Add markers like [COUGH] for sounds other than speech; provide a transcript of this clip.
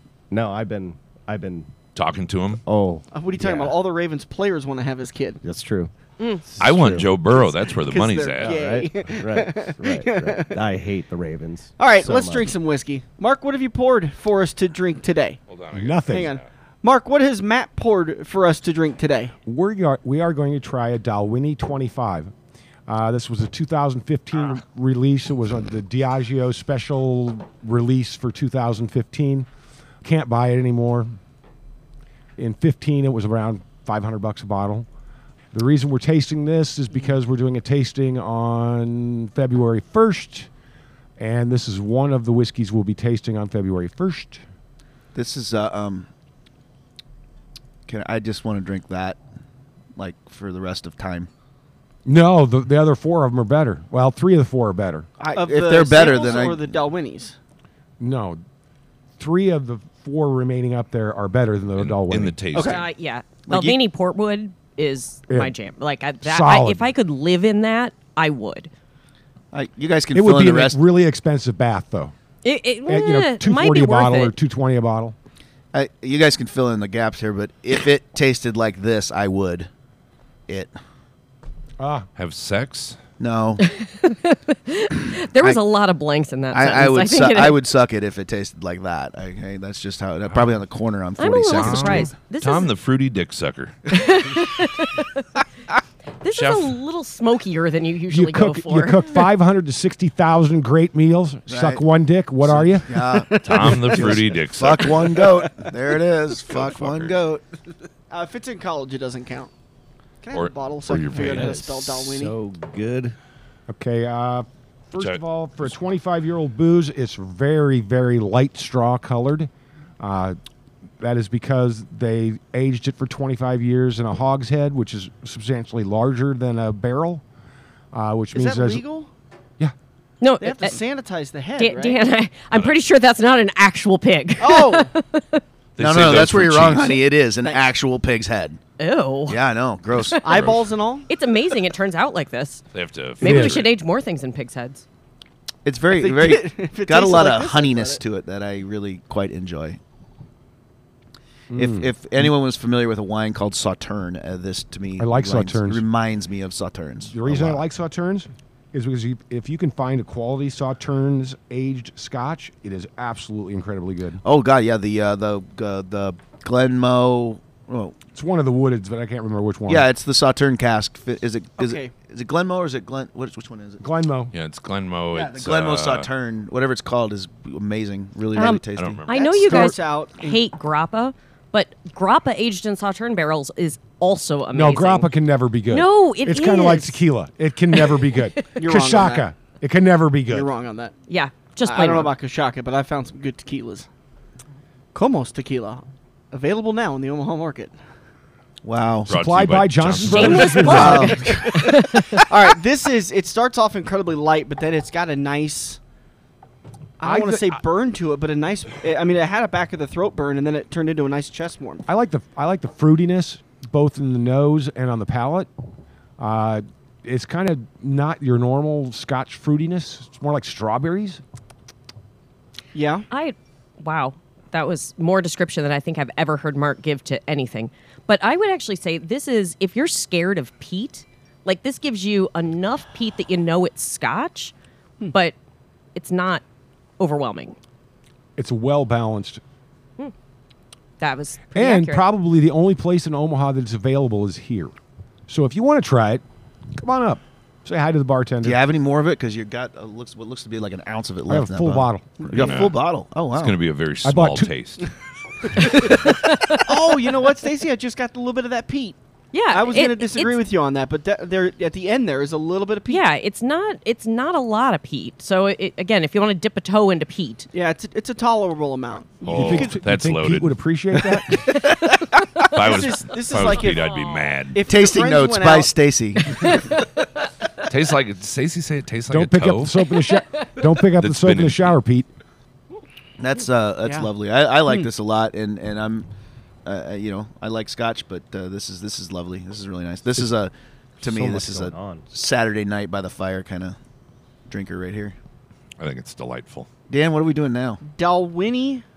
No, I've been, I've been. talking to him. Oh, Uh, What are you talking Yeah. about? All the Ravens players want to have his kid. that's true. I want Joe Burrow. That's where [LAUGHS] the 'Cause money's they're at. gay. Right, [LAUGHS] right, right, right. I hate the Ravens. All right, so let's much. drink some whiskey. Mark, what have you poured for us to drink today? Hold on, I got- nothing. Hang on. Mark, what has Matt poured for us to drink today? We're go- we are going to try a Dalwhinnie 25. Uh, this was a 2015 release. It was on the Diageo special release for 2015. Can't buy it anymore. In 15, it was around 500 bucks a bottle. The reason we're tasting this is because we're doing a tasting on February 1st, and this is one of the whiskeys we'll be tasting on February 1st. This is uh, um. Can I just want to drink that, like for the rest of time? No, the, the other four of them are better. Well, three of the four are better. I, Of if the they're better, Staples then I. or the Dalwhinnies. No, three of the four remaining up there are better than the In, Dalwhinnie. in the tasting. Uh, yeah, Like you- Alvini Portwood is Yeah. my jam. Like I, that, I, Solid. if I could live in that, I would. I- you guys can it fill would in be the a rest. really expensive bath, though. It, it, At, you eh, know, it two might forty be a bottle worth or it. two twenty a bottle. I, you guys can fill in the gaps here, but if it tasted like this, I would. It. Ah, Have sex. No, There was a I- lot of blanks in that. I, sentence. I would. think Su- it- I would suck it if it tasted like that. Okay, that's just how. It, probably on the corner on I'm a Forty little Second Street. surprised. This Tom is the fruity dick sucker. this chef. is a little smokier than you usually you cook go for. you cook five hundred to sixty thousand great meals. Suck Right. one dick. What are you? [LAUGHS] Yeah, Tom the fruity dick sucker. fuck one goat. There it [LAUGHS] is. Fuck one fucker. goat. Uh, if it's in college, it doesn't count. Can I have Or- a bottle so or I can your figure out how to veins. spell Dalwhinnie? So good. Okay. Uh, first Check. of all, for a twenty-five-year-old booze, it's very, very light straw colored. Uh, that is because they aged it for 25 years in a hogshead, which is substantially larger than a barrel, uh, which Is means that there's- legal? Yeah. no, They have to uh, sanitize the head, Dan, right? Dan, I, I'm pretty sure that's not an actual pig. [LAUGHS] Oh, [LAUGHS] They no, say no, no, those that's where for you're wrong, cheese. honey. It is an actual [LAUGHS] pig's head. Ew. Yeah, I know. Gross. eyeballs and all. It's amazing. It turns out like this. They have to. Maybe Yeah. we should age more things in pigs' heads. It's very, they very did- [LAUGHS] if it got a tasted lot like of this, I'd honeyness let it. to it that I really quite enjoy. Hmm. If, if anyone was familiar with a wine called Sauterne, uh, this to me I like reminds, Sauternes. reminds me of Sauternes. The a reason I lot. like sauternes is because you, if you can find a quality sauternes aged Scotch, it is absolutely incredibly good. Oh God, yeah, the uh, the uh, the Glenmoe. Oh, It's one of the woodeds, but I can't remember which one. yeah, it's the Sauterne cask. Fi- Is it is Okay. it is it Glenmoe or is it Glen? What, which one is it? Glenmoe. Yeah, it's Glenmo. yeah, the it's, Glenmoe uh, Sauterne, whatever it's called, is amazing. Really, really Um, tasty. I don't remember. I know That you guys starts out in- hate grappa, But grappa aged in sauterne barrels is also No, amazing. grappa can never be good. No, it it's kind of like is. tequila. It can never be good. You're wrong on Kashaka, that. it can never be good. You're wrong on that. Yeah, just I I plain don't know wrong. about Kashaka, but I found some good tequilas. Comos tequila, available now in the Omaha market. Wow. Brought to Supplied you by Johnson [LAUGHS] Shameless Brothers. plug. Wow. All right, this is. It starts off incredibly light, but then it's got a nice. I I don't want to say thi- I- burn to it, but a nice. I mean, it had a back of the throat burn, and then it turned into a nice chest warm. I like the I like the fruitiness both in the nose and on the palate. Uh, it's kind of not your normal Scotch fruitiness. It's more like strawberries. Yeah, I wow, that was more description than I think I've ever heard Mark give to anything. But I would actually say this is if you're scared of peat, like this gives you enough peat that you know it's scotch, Hmm. but it's not overwhelming. It's well balanced, That was pretty and accurate. probably the only place in Omaha that's available is here. So if you want to try it, come on up. Say hi to the bartender. Do you have any more of it? Because you got uh, looks what looks to be like an ounce of it left. have in a that full You got a Nah. full bottle. Oh wow. It's going to be a very I bought small two- taste. oh, you know what, Stacy? I just got a little bit of that peat. Yeah, I was it- going to disagree it's- with you on that, but that, there at the end there is a little bit of peat. Yeah, it's not it's not a lot of peat. So it, again, if you want to dip a toe into peat, yeah, it's a, it's a tolerable amount. Oh, You think, that's you think loaded. Pete would appreciate [LAUGHS] that. if I was, This is- this if I is was like Pete, if- I'd be mad. If your Tasting friends notes went by out- [LAUGHS] Stacy. tastes like did Stacey say it tastes like Don't a pick toe. up the soap in the shower. Don't pick up the That's soap been in the in- [LAUGHS] shower, Pete. That's uh, that's Yeah. Hmm. lovely. I, I like this a lot, and and I'm, uh, uh, you know, I like Scotch, but uh, this is this is lovely. This is really nice. This is a, to so me, much this is a going on. Saturday night by the fire kind of drinker right here. I think it's delightful. Dan, what are we doing now? Dalwhinnie